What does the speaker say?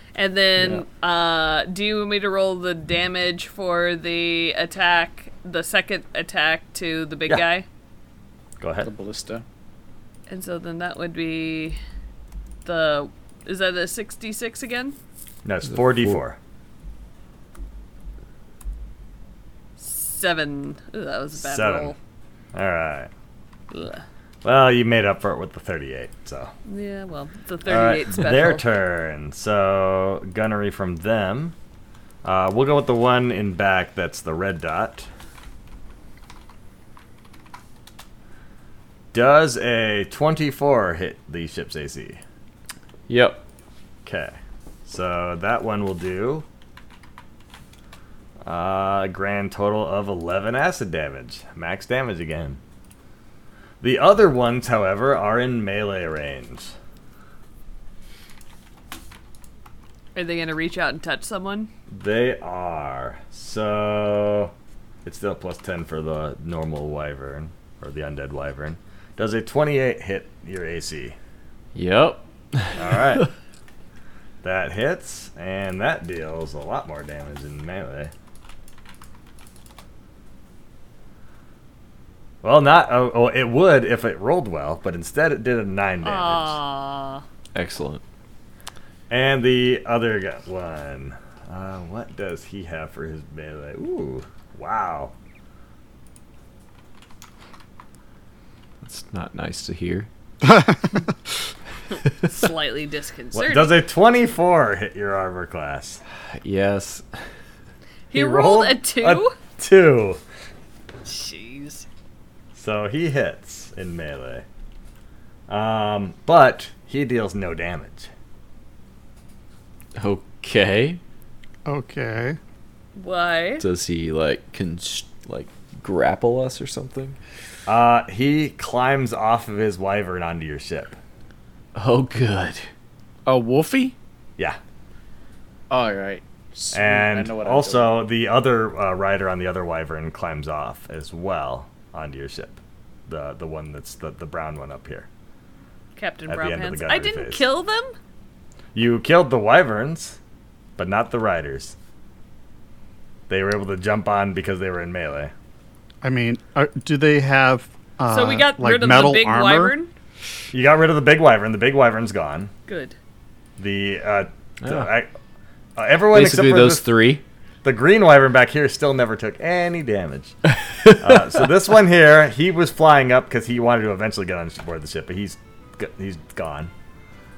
And then, uh, do you want me to roll the damage for the attack, the second attack to the big Yeah. guy? Go the ahead. ballista. And so then that would be the. Is that a 66 again? No, it's four d four. Seven. Ooh, that was a bad Seven. roll. All right. Ugh. Well, you made up for it with the thirty-eight. So Yeah, well, the All right, 38 special. their turn. So gunnery from them. Uh, we'll go with the one in back. That's the red dot. Does a twenty-four hit the ship's AC? Yep. Okay. So that one will do uh, a grand total of 11 acid damage. Max damage again. The other ones, however, are in melee range. Are they going to reach out and touch someone? They are. So it's still plus 10 for the normal wyvern, or the undead wyvern. Does a 28 hit your AC? Yep. All right. that hits, and that deals a lot more damage in melee. Well, not. Oh, oh, it would if it rolled well, but instead it did a nine damage. Aww. Excellent. And the other got one. Uh, what does he have for his melee? Ooh, wow. That's not nice to hear. Slightly What, disconcerting. does a twenty-four hit your armor class? Yes. he, rolled, a two? A two. Jeez. So he hits in melee. Um, but he deals no damage. Okay. Okay. Why? Does he like const- like grapple us or something? Uh, he climbs off of his wyvern onto your ship. Oh, good. A wolfie? Yeah. All right. Sweet, I And know what I'm doing. also, the other uh, rider on the other wyvern climbs off as well onto your ship. The the one that's the, the brown one up here. Captain At the end of the Brownhands. gunnery I didn't phase. kill them? You killed the wyverns, but not the riders. They were able to jump on because they were in melee. I mean, are, do they have? Uh, so we got like rid of the metal big armor? wyvern? You got rid of the big wyvern. The big wyvern's gone. Good. The uh, the- Ah. I- uh, everyone Basically, except for those this- three. The green wyvern back here still never took any damage. uh, so this one here, he was flying up because he wanted to eventually get on board the ship, but he's g- he's gone.